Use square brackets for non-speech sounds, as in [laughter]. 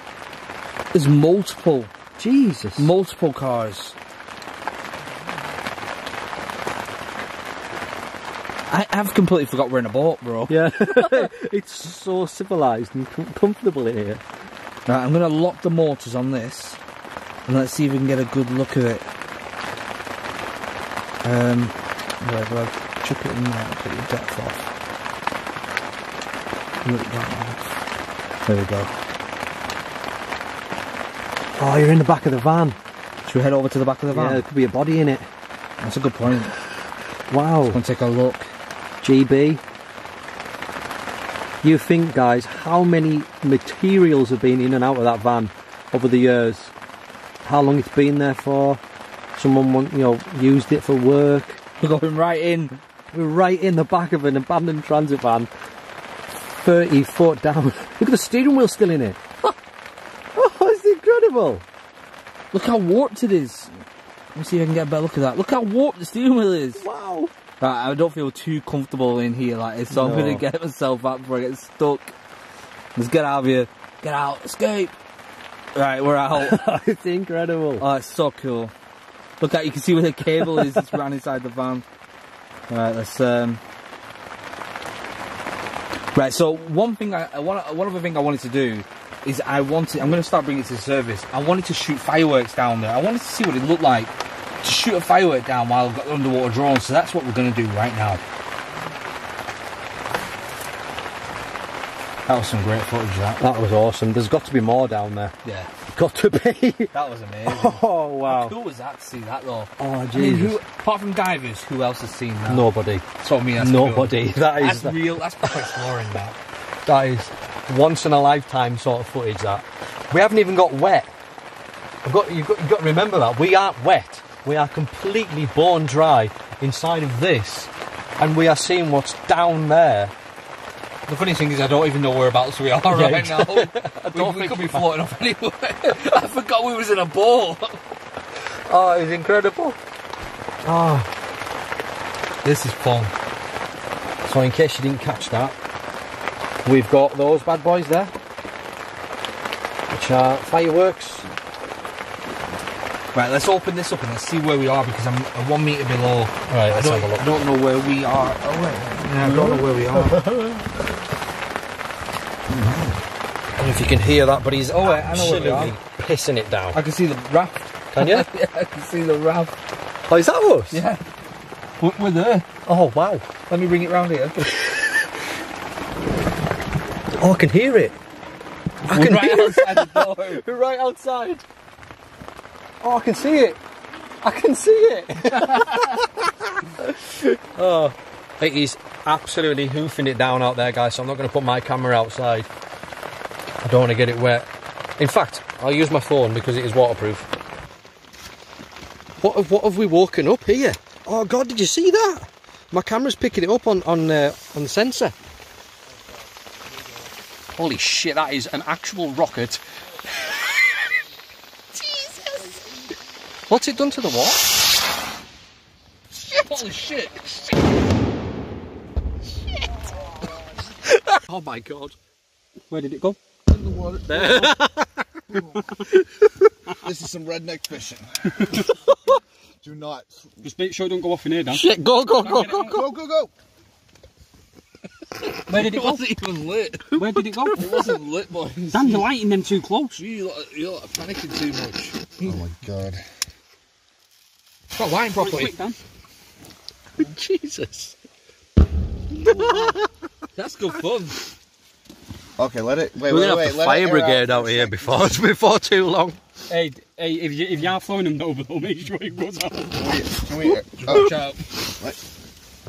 There's multiple, Jesus. multiple cars. I have completely forgot we're in a boat, bro. yeah, [laughs] it's so civilized and com- comfortable in here. Right, I'm gonna lock the motors on this, and let's see if we can get a good look at it. Um, where do I chuck it in there? Put your depth off. Look that off. There we go. Oh, you're in the back of the van. Should we head over to the back of the van? Yeah, there could be a body in it. That's a good point. Wow. Come take a look. GB. You think, guys, how many materials have been in and out of that van over the years? How long it's been there for? Someone, want, you know, used it for work. We're going right in. We're right in the back of an abandoned transit van, 30 foot down. [laughs] Look at the steering wheel still in it. [laughs] oh, it's incredible. Look how warped it is. Let me see if I can get a better look at that. Look how warped the steering wheel is. Wow. Right, I don't feel too comfortable in here like this, so I'm gonna get myself out before I get stuck. Let's get out of here. Get out, escape. Right, we're out. [laughs] it's incredible. oh, it's so cool. Look at you can see where the cable is. It's ran inside the van. Right, let's um. Right, so one thing I, want, one other thing I wanted to do is I wanted. I'm going to start bringing it to service. I wanted to shoot fireworks down there. I wanted to see what it looked like to shoot a firework down while I've got the underwater drone. So that's what we're going to do right now. That was some great footage. That. That was awesome. There's got to be more down there. Yeah, [laughs] Got to be. that was amazing. [laughs] oh, wow. How cool was that to see that though? Oh, I mean, Jesus. who, apart from divers, who else has seen that? Nobody. So me, that's cool. Nobody. [laughs] That That's is that, real. That's exploring. That. that is once in a lifetime sort of footage. That we haven't even got wet. I've got you've got you've got to remember that we aren't wet. We are completely bone dry inside of this, and we are seeing what's down there. The funny thing is, I don't even know whereabouts we are Yeah, right now. [laughs] I don't we, we could be floating off anywhere. [laughs] I forgot we was in a boat. Oh, it's incredible. Oh, This is fun. so in case you didn't catch that, we've got those bad boys there, which are fireworks. Right, let's open this up and let's see where we are because I'm uh, one meter below. Right, I let's don't, have a look. I don't know where we are. Oh wait, yeah, I don't know where we are. [laughs] I don't know if you can hear that, but he's Oh, wait, I know absolutely pissing it down. I can see the raft. Can you? yeah, [laughs] I can see the raft. Oh, is that us? Yeah, we're, we're there. Oh, wow. Let me bring it round here. [laughs] Oh, I can hear it. I We're can right hear outside the door. We're right outside. Oh, I can see it. I can see it. [laughs] oh, it is absolutely hoofing it down out there, guys. So I'm not going to put my camera outside. I don't want to get it wet. In fact, I'll use my phone because it is waterproof. What have, what have we woken up here? Oh God, did you see that? My camera's picking it up on on uh, on the sensor. Holy shit, that is an actual rocket. [laughs] Jesus! What's it done to the what? Holy shit! Oh my god. Where did it go? In the water. There. [laughs] this is some redneck fishing. [laughs] Do not. Just make sure it don't go off in here, Dan. Shit, go, go, go, go, go. Go, go, go. [laughs] Where did it go? It wasn't even lit. Where did it go? It wasn't lit, boys. Dan, you're lighting them too close. You lot, you lot are panicking too much. Oh my god. Got wine Quick, properly. quick, [laughs] Dan. Jesus. [laughs] That's good fun. Okay, let it. Wait, We're wait, gonna wait. have the let fire air brigade for out a here sec. before [laughs] before too long. Hey, hey, if you if you are throwing them over, though, make sure it goes out. Can we? Oh, Watch